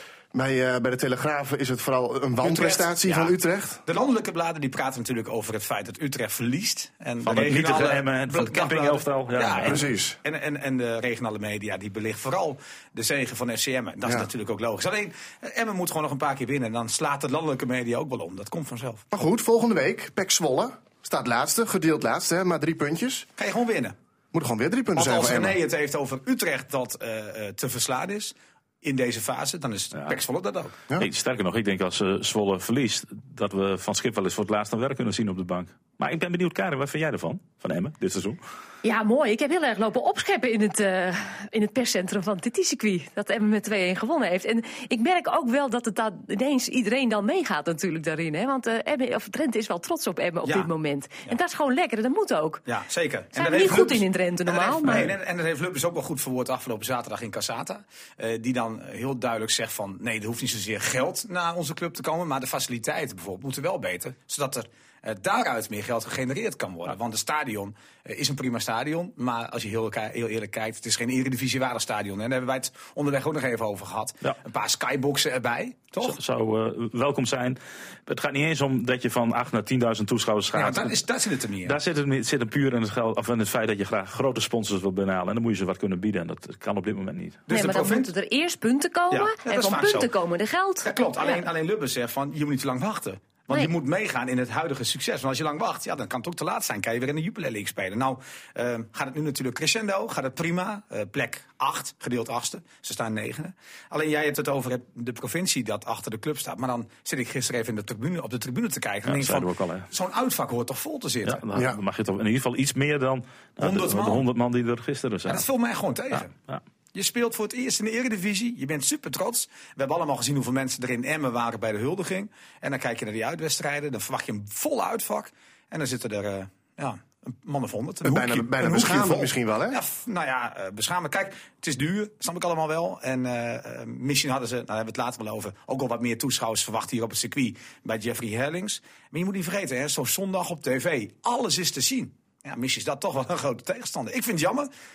Bij, eh, bij de Telegraaf is het vooral een wanprestatie Utrecht, van ja. Utrecht. De landelijke bladen die praten natuurlijk over het feit dat Utrecht verliest. En Van de het nietige regionale Emmen en van het dagbladen- campingelftal. Ja, Ja, en- precies. En, en, en de regionale media die belicht vooral de zegen van FCM. En Dat Ja. is natuurlijk ook logisch. Alleen eh, Emmen moet gewoon nog een paar keer winnen. En dan slaat de landelijke media ook wel om. Dat komt vanzelf. Maar goed, volgende week, Pek Zwolle. Staat laatste, gedeeld laatste, hè, maar drie puntjes. Ga je gewoon winnen. Moet gewoon weer drie punten Want zijn als voor Emma. René het heeft over Utrecht dat eh, eh, te verslaan is in deze fase, dan is het ja. dat ook. Ja. Nee, sterker nog, ik denk als eh, Zwolle verliest... dat we Van Schip wel eens voor het laatst aan werk kunnen zien op de bank. Maar ik ben benieuwd, Karin, wat vind jij ervan? Van Emmen, dit seizoen? Ja, mooi. Ik heb heel erg lopen opscheppen in het, eh, in het perscentrum van TT Circuit. Dat Emmen met 2-1 gewonnen heeft. En ik merk ook wel dat het dan ineens iedereen dan meegaat natuurlijk daarin. Hè? Want eh Emmen, of Drenthe is wel trots op Emmen op Ja. dit moment. En dat is gewoon lekker. en Dat moet ook. Ja, zeker. Zijn dat we niet heeft goed Lubbers- in in en Drenthe dat normaal, heeft- maar- nee, en, en dat heeft Lubbers ook wel goed verwoord afgelopen zaterdag in Cassata. Eh, die dan heel duidelijk zegt van... nee, er hoeft niet zozeer geld naar onze club te komen... maar de faciliteiten bijvoorbeeld moeten wel beter. Zodat er eh, daaruit meer geld gegenereerd kan worden. Want het stadion eh, is een prima stadion. Maar als je heel, elka- heel eerlijk kijkt... het is geen eredivisiewaardig stadion. En daar hebben wij het onderweg ook nog even over gehad. Ja. Een paar skyboxen erbij, toch? Z- zou eh, welkom zijn. Het gaat niet eens om dat je van 8 naar 10.000 toeschouwers Ja, gaat. dat, is, dat zit het er niet in. Daar zit het, zit het puur in het, geld, of in het feit dat je graag grote sponsors wil binnenhalen. En dan moet je ze wat kunnen bieden. En dat kan op dit moment niet. Dus nee, de maar dan provin- moeten er eerst punten komen. Ja, ja, dat en is van vaak punten zo. komen er geld. Ja, klopt. Alleen, Ja. alleen Lubbers zegt van, je moet niet te lang wachten. Want Nee. je moet meegaan in het huidige succes. Want als je lang wacht, ja, dan kan het ook te laat zijn. Kan je weer in de Jupiler League spelen. Nou, ehm, gaat het nu natuurlijk crescendo. Gaat het prima. Eh, plek 8, gedeeld achtste. Ze staan negende. Alleen jij hebt het over het, de provincie dat achter de club staat. Maar dan zit ik gisteren even in de tribune, op de tribune te kijken. en denk ik dat zeiden van, we ook al, hè. Zo'n uitvak hoort toch vol te zitten. Ja, Ja, dan Ja. mag je toch in ieder geval iets meer dan nou, de- 100 de, man. 100 man die er gisteren zijn. dat viel mij gewoon tegen. Ja. Je speelt voor het eerst in de Eredivisie. Je bent super trots. We hebben allemaal gezien hoeveel mensen er in Emmen waren bij de huldiging. En dan kijk je naar die uitwedstrijden. Dan verwacht je een volle uitvak. En dan zitten er eh, ja, een man of honderd. Een Bijna- hoekje- bijna een hoekje beschamend vol. misschien wel, hè? Ja, f- nou ja, eh, beschamend. Kijk, het is duur. Snap ik allemaal wel. En eh, eh, misschien hadden ze, nou, daar hebben we het later wel over... ook al wat meer toeschouwers verwacht hier op het circuit bij Jeffrey Hellings. Maar je moet niet vergeten, hè, zo'n zondag op tv. Alles is te zien. Ja, misschien is dat toch wel een grote tegenstander. Ik vind het jammer.